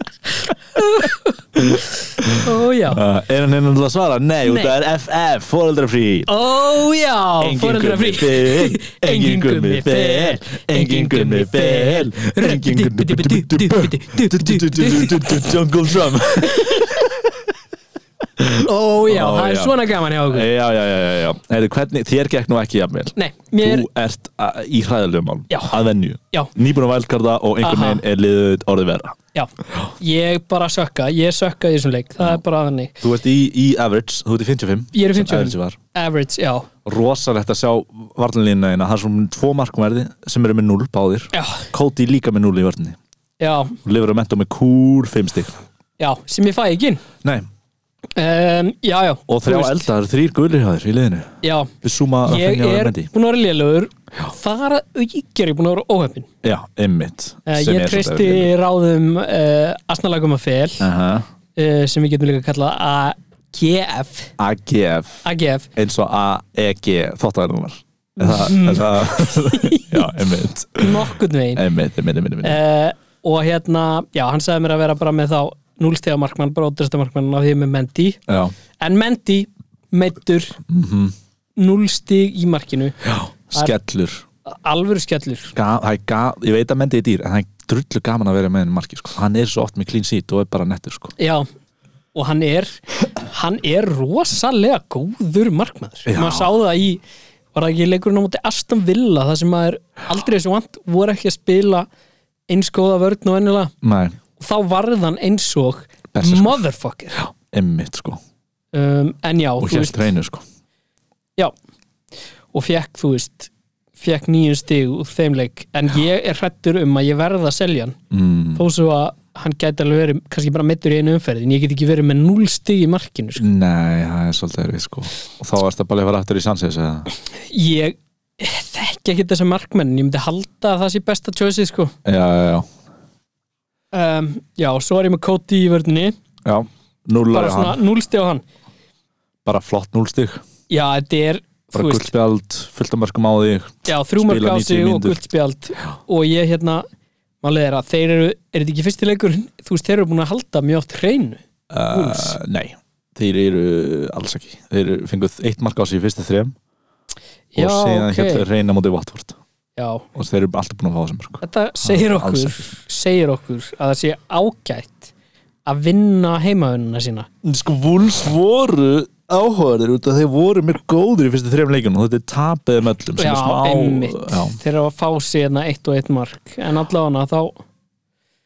ó já, uh, Er hann einnig að svara? Nei, Nei. út af FF, foreldrafrí ó já Engin foreldrar gummi frí. fel, engin gummi fel, engin gummi fel, engin gummi fel Jungle Drum ó já, Ó, það er já. svona gaman hjá okkur Já, já, já, já, já. Heyrðu, hvernig, þér gekk nú ekki jafnvel nei, mér, Þú ert að, í hræðalegum málum Já. Að venju Já. Nýbúin að vælkarta og einhvern Aha. veginn er liðið orðið vera já ég bara sökka, ég sökka í þessum leik það er bara þannig, Þú ert í, í average, þú ert í 55 Ég er í sem 55. average var. average, já Rosalegt að sjá varnalínuna eina Hann er svona tvo markverði sem eru með 0 báðir já, Cody líka með 0 í vörninni já, Lifur að menta með kúr 5 stík já sem ég fæ ekki inn. Nei, um, já, já og þú þrjá veist, elda, það eru þrýr gulir hjá þér í liðinu já, Við súma að ég fengja að er mendi búin að vera lélugur þar að auki er ég búin að vera óhefn Já, einmitt uh, ég sem er svolítið treysti erfitt. ráðum uh, asnalagum að fel Aha. uh, sem við getum líka að kalla AGF AGF AGF eins og E AEG þóttaðarinnar Mm. Já, einmitt nokkurn veginn Einmitt, einmitt, einmitt, einmitt. uh, og hérna, já, hann sagði mér að vera bara með þá núlstega markmann, bara ótrasta markmann á því með Mendy, Já, en Mendy meittur mm Mhm. núlstig í markinu, skellur alvöru skellur ga, það er ga, Ég veit að mendi er dýr en það er drullu gaman að vera með henni marki sko. Hann er svo oft með clean seat og er bara nettur sko. já, og hann er hann er rosalega góður markmaður, Já. maður sá það í var það ekki leikurinn á móti Aston Villa það sem maður aldrei þessu vant voru ekki að spila eins góða vörn og ennilega Nei, og þá varð hann eins og Berserkur. motherfucker einmitt sko. um, en já, og þú veist hérst reynu sko. já, og fekk þú veist fekk nýjum stig úr þeim leik en ég er hrættur um að ég verða að selja hann mm, þó svo að hann gæti alveg verið kannski bara meittur í einu umferð en ég get ekki verið með núl stig í markinu sko. Nei, það er svolítið erfið sko. og þá erst það bara að fara aftur í sannsins eða? ég þekki ekki þessa markmenn ég myndi halda að það sé besta choice sko. Já, já, já, um, já, svo er ég með Cody í vörðinni já. Núlar bara hann, svona núl stig á hann bara flott núlstig já, þetta er þú bara veist, gullspjald, fullt af mörgum á þig Já, þrjúmark Spila á 90 sig og mínútur. guldspjald og ég hérna, málið er að þeir eru er þetta ekki fyrsti leikur, þú veist, þeir eru búin að halda mjög oft hreinu uh, Wolves. Nei, þeir eru alls ekki Þeir eru- fenguð eitt mark á sig í fyrstu þrem Já, og síðan ok. okay. hérna reyna mótið Watford Já, og þeir eru alltaf búin að fá þessum mörg þetta segir alls okkur segir okkur að það sé ágætt að vinna heimaununa sína Sko, Wolves voru áhugaður út af þeir voru mjög góður í fyrstu þrem leikjum og þetta er tapið um öllum sem Já, er smá, einmitt Já, þeir eru að fá sig hérna eitt og eitt mark en allavega þá